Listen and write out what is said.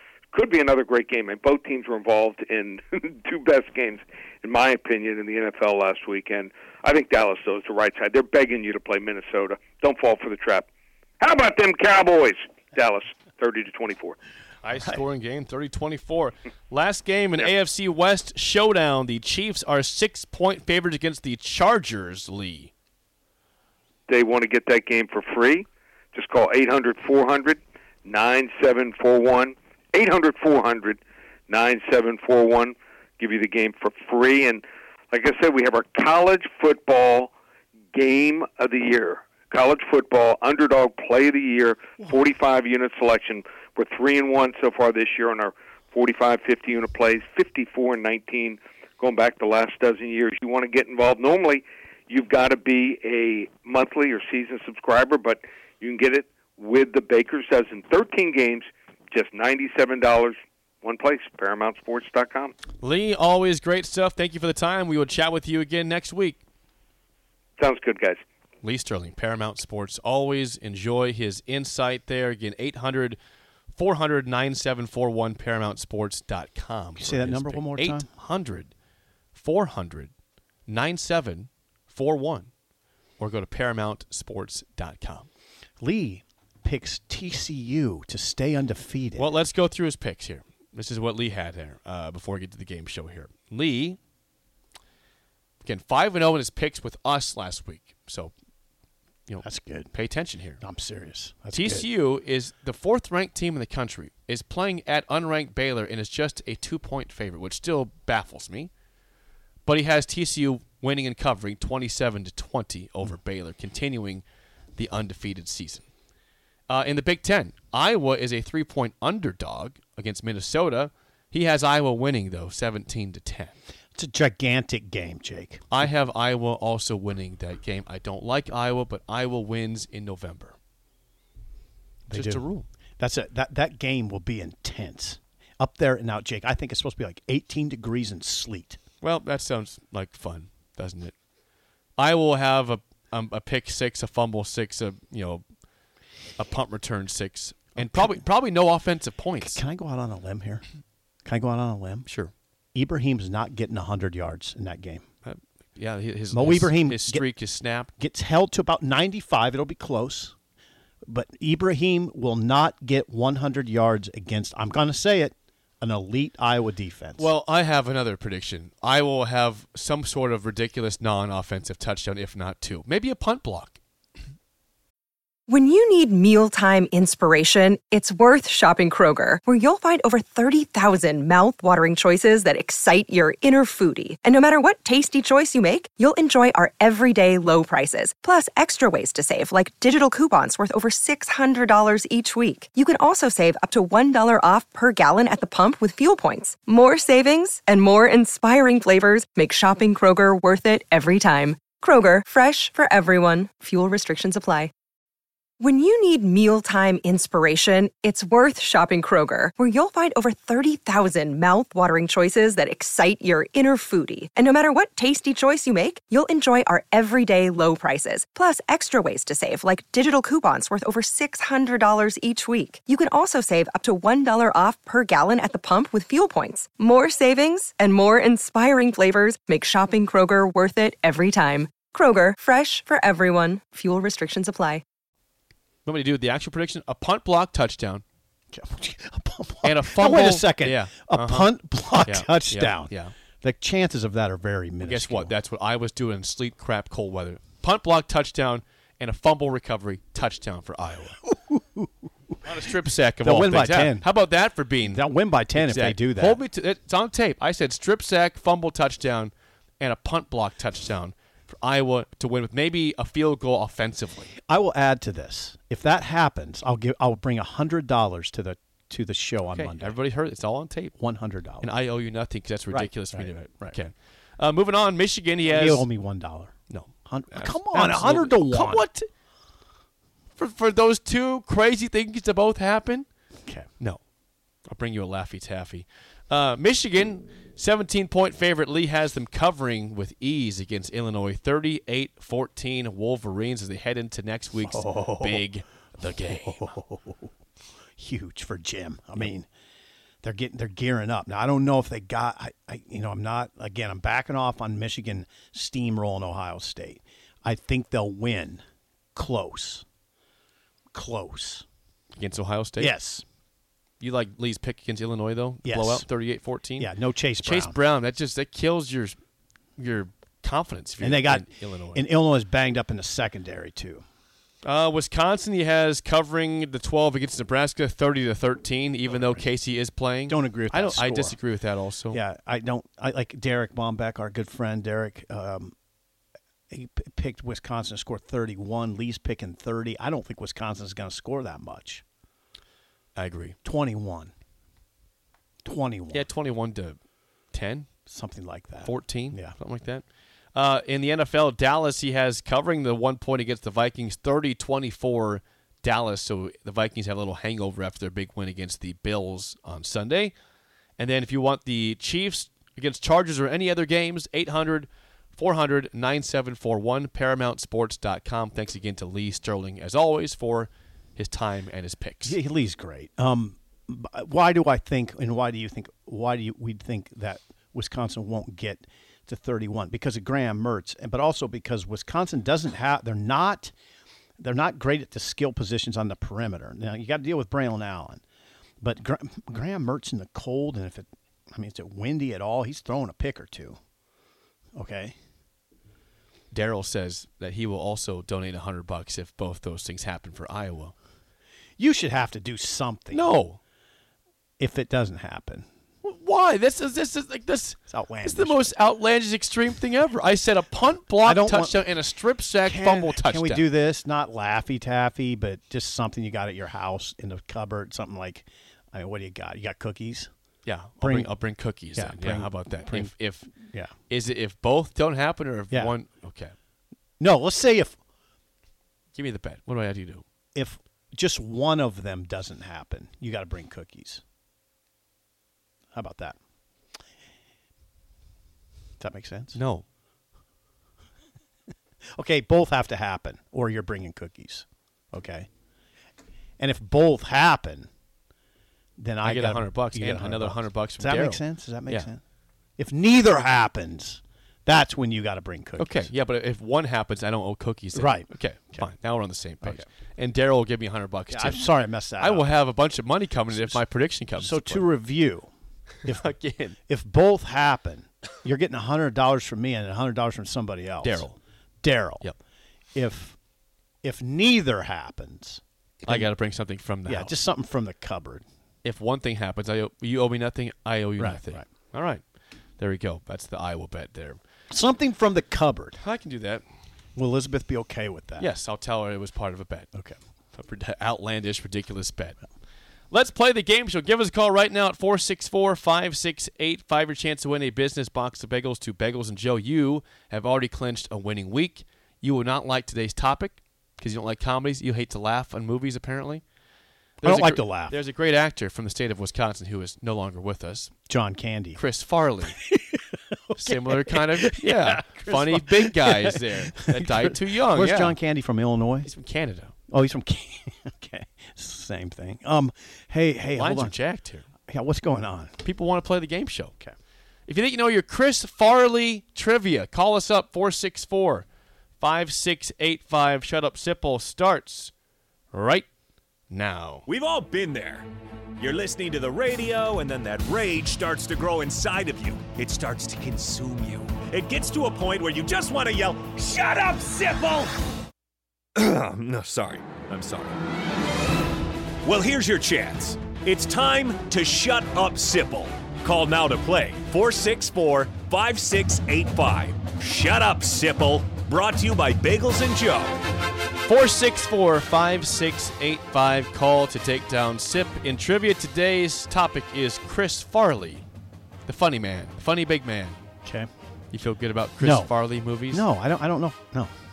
Could be another great game. And both teams were involved in two best games, in my opinion, in the NFL last weekend. I think Dallas, though, is the right side. They're begging you to play Minnesota. Don't fall for the trap. How about them Cowboys? Dallas, 30 to 24. High scoring game, 30 24. Last game, an AFC West showdown. The Chiefs are six point favorites against the Chargers, Lee. they want to get that game for free, just call 800 400 9741. 800 400 9741. Give you the game for free. And like I said, we have our college football game of the year. College football underdog play of the year, 45 unit selection. We're 3 and 1 so far this year on our 45 50 unit plays, 54 and 19 going back the last dozen years. You want to get involved. Normally, you've got to be a monthly or season subscriber, but you can get it with the Baker's Dozen. 13 games, just $97. One place, ParamountSports.com. Lee, always great stuff. Thank you for the time. We will chat with you again next week. Sounds good, guys. Lee Sterling, Paramount Sports. Always enjoy his insight there. Again, 800 400 9741 ParamountSports.com. say that number one more time? 800 400 9741 or go to ParamountSports.com. Lee picks TCU to stay undefeated. Well, let's go through his picks here. This is what Lee had there uh, before we get to the game show here. Lee Again, 5 and 0 in his picks with us last week. So, you know, That's good. pay attention here. I'm serious. That's good. TCU is the fourth ranked team in the country, is playing at unranked Baylor, and is just a two point favorite, which still baffles me. But he has TCU winning and covering 27 to 20 over Baylor, continuing the undefeated season. Uh, in the Big Ten, Iowa is a three point underdog against Minnesota. He has Iowa winning, though, 17 to 10. It's a gigantic game, Jake. I have Iowa also winning that game. I don't like Iowa, but Iowa wins in November. They just do. a rule. That's a that that game will be intense up there. Now, Jake, I think it's supposed to be like 18 degrees and sleet. Well, that sounds like fun, doesn't it? I will have a um, a pick six, a fumble six, a you know, a punt return six, and probably probably no offensive points. Can I go out on a limb here? Can I go out on a limb? Sure. Ibrahim's not getting 100 yards in that game. Uh, yeah, his his- Mo Ibrahim, his get- streak is snapped. Gets held to about 95. It'll be close. But Ibrahim will not get 100 yards against, I'm going to say it, an elite Iowa defense. Well, I have another prediction. I will have some sort of ridiculous non-offensive touchdown, if not two, maybe a punt block. When you need mealtime inspiration, it's worth shopping Kroger, where you'll find over 30,000 mouthwatering choices that excite your inner foodie. And no matter what tasty choice you make, you'll enjoy our everyday low prices, plus extra ways to save, like digital coupons worth over $600 each week. You can also save up to $1 off per gallon at the pump with fuel points. More savings and more inspiring flavors make shopping Kroger worth it every time. Kroger, fresh for everyone. Fuel restrictions apply. When you need mealtime inspiration, it's worth shopping Kroger, where you'll find over 30,000 mouthwatering choices that excite your inner foodie. And no matter what tasty choice you make, you'll enjoy our everyday low prices, plus extra ways to save, like digital coupons worth over $600 each week. You can also save up to $1 off per gallon at the pump with fuel points. More savings and more inspiring flavors make shopping Kroger worth it every time. Kroger, fresh for everyone. Fuel restrictions apply. What to do with the actual prediction? A punt block touchdown. a punt block. And a Now, wait fumble- a second. yeah, A uh-huh. punt block Yeah, yeah, touchdown. yeah. The chances of that are very minuscule. Guess what? That's what I was doing in sleep crap cold weather. Punt block touchdown and a fumble recovery touchdown for Iowa. On a strip sack of They'll all win by things. Yeah. 10. How about that for being They'll win by 10 if they exact? do that. Hold me to it's on tape. I said strip sack, fumble touchdown, and a punt block touchdown for Iowa to win with maybe a field goal offensively. I will add to this. If that happens, I'll give I'll bring hundred dollars to the to the show on Okay, Monday. everybody heard it. it's all on tape. One hundred dollars. And I owe you nothing because that's ridiculous. right, we do right, it. right, Okay. Uh, moving on, Michigan. He has You owe me one dollar. no. Hun- Abs- Come on, absolutely. hundred to one. Come- What? For for those two crazy things to both happen? Okay. No, I'll bring you a laffy taffy. Uh, Michigan, seventeen point favorite. Lee has them covering with ease against Illinois, 38-14 Wolverines as they head into next week's Oh. big the game. Huge for Jim. I mean, they're getting they're gearing up now. I don't know if they got. I, I you know I'm not again. I'm backing off on Michigan steamrolling Ohio State. I think they'll win close. Close. against Ohio State. Yes. you like Lee's pick against Illinois though? Yes. blowout 38-14? Yeah. No Chase Brown. Chase Brown. That just that kills your your confidence. If you're And they got in Illinois And Illinois is banged up in the secondary too. Uh, Wisconsin, he has covering the 12 against Nebraska, 30 to 13. Even though Casey is playing, Don't agree with I that I score. disagree with that also. Yeah, I don't. I like Derek Bombeck, our good friend Derek. Um, he p- picked Wisconsin to score 31. Lee's picking 30. I don't think Wisconsin's going to score that much. I agree. 21. 21. Yeah, 21 to 10, something like that. 14, Yeah. something like that. Uh, in the NFL, Dallas, he has covering the one point against the Vikings, 30 24 Dallas. So the Vikings have a little hangover after their big win against the Bills on Sunday. And then if you want the Chiefs against Chargers or any other games, 800 400 9741, ParamountSports.com. Thanks again to Lee Sterling, as always, for his time and his picks. Yeah, Lee's great. Um, b- why do I think, and why do you think, why do you, we think that Wisconsin won't get to 31 because of Graham Mertz, and but also because Wisconsin doesn't have, they're not, they're not great at the skill positions on the perimeter. Now you got to deal with Braylon Allen, but Gra- Graham Mertz in the cold, and if it, I mean, is it windy at all? He's throwing a pick or two. Okay, Daryl says that he will also donate 100 bucks if both those things happen for Iowa. You should have to do something. No. if it doesn't happen, Wh- Why? This is this is like this. It's outlandish. It's the most outlandish extreme thing ever. I said a punt block I don't want- touchdown and a strip sack Can- fumble touchdown. Can we do this? Not laffy taffy, but just something you got at your house in the cupboard. Something like, I mean, what do you got? You got cookies? Yeah, I'll Bring- bring, I'll bring cookies. Yeah, then. bring- yeah, how about that? bring- if, if Yeah. is it if both don't happen or if Yeah. one? Okay, No, let's say if give me the bet. What do I have to do? if just one of them doesn't happen, you got to bring cookies. How about that? Does that make sense? No, Okay, both have to happen, or you're bringing cookies. Okay, and if both happen, then I, I get gotta- 100 bucks you and get another 100 bucks Does from that make Daryl. sense? Does that make Yeah. sense? If neither happens, that's when you got to bring cookies. Okay, yeah, but if one happens, I don't owe cookies. then. Right. Okay, Okay. fine. Now we're on the same page. Okay. And Daryl will give me hundred bucks. Yeah, too. I'm sorry I messed that. I will up. have a bunch of money coming if my prediction comes. So to play. review, if Again. if both happen, you're getting hundred dollars from me and hundred dollars from somebody else. Daryl. Daryl. Yep. If if neither happens, I got to bring something from the yeah, house. just something from the cupboard. if one thing happens, I owe, you owe me nothing. I owe you Right, nothing. right. All right, there we go. That's the Iowa bet. There, Something from the cupboard. I can do that. Will Elizabeth be okay with that? Yes, I'll tell her it was part of a bet. Okay. a pred- outlandish, ridiculous bet. Let's play the game show. Give us a call right now at 464 5685. Your chance to win a business box of bagels to Bagels and Joe. You have already clinched a winning week. You will not like today's topic because you don't like comedies. You hate to laugh on movies, apparently. I don't a like gr- to laugh. There's a great actor from the state of Wisconsin who is no longer with us, John Candy. Chris Farley. Similar kind of, yeah, funny big guys there that died too young. Where's yeah. John Candy from Illinois? He's from Canada. Oh, he's from. Can- okay, same thing. Um, hey, hey, Lines are hold on. jacked here. Yeah, what's going on? people want to play the game show. Okay. If you think you know your Chris Farley trivia, call us up 464 5685. Shut up, Sipple starts right now. We've all been there. You're listening to the radio, and then that rage starts to grow inside of you. It starts to consume you. It gets to a point where you just want to yell, Shut up, Sipple! no, sorry. I'm sorry. Well, here's your chance. It's time to shut up, Sipple. Call now to play 464 5685. Shut up, Sipple. Brought to you by Bagels and Joe. 464 5685. Call to take down Sip. In trivia, today's topic is Chris Farley, the funny man, the funny big man. Okay. You feel good about Chris No. Farley movies? No, I don't. I don't know. No.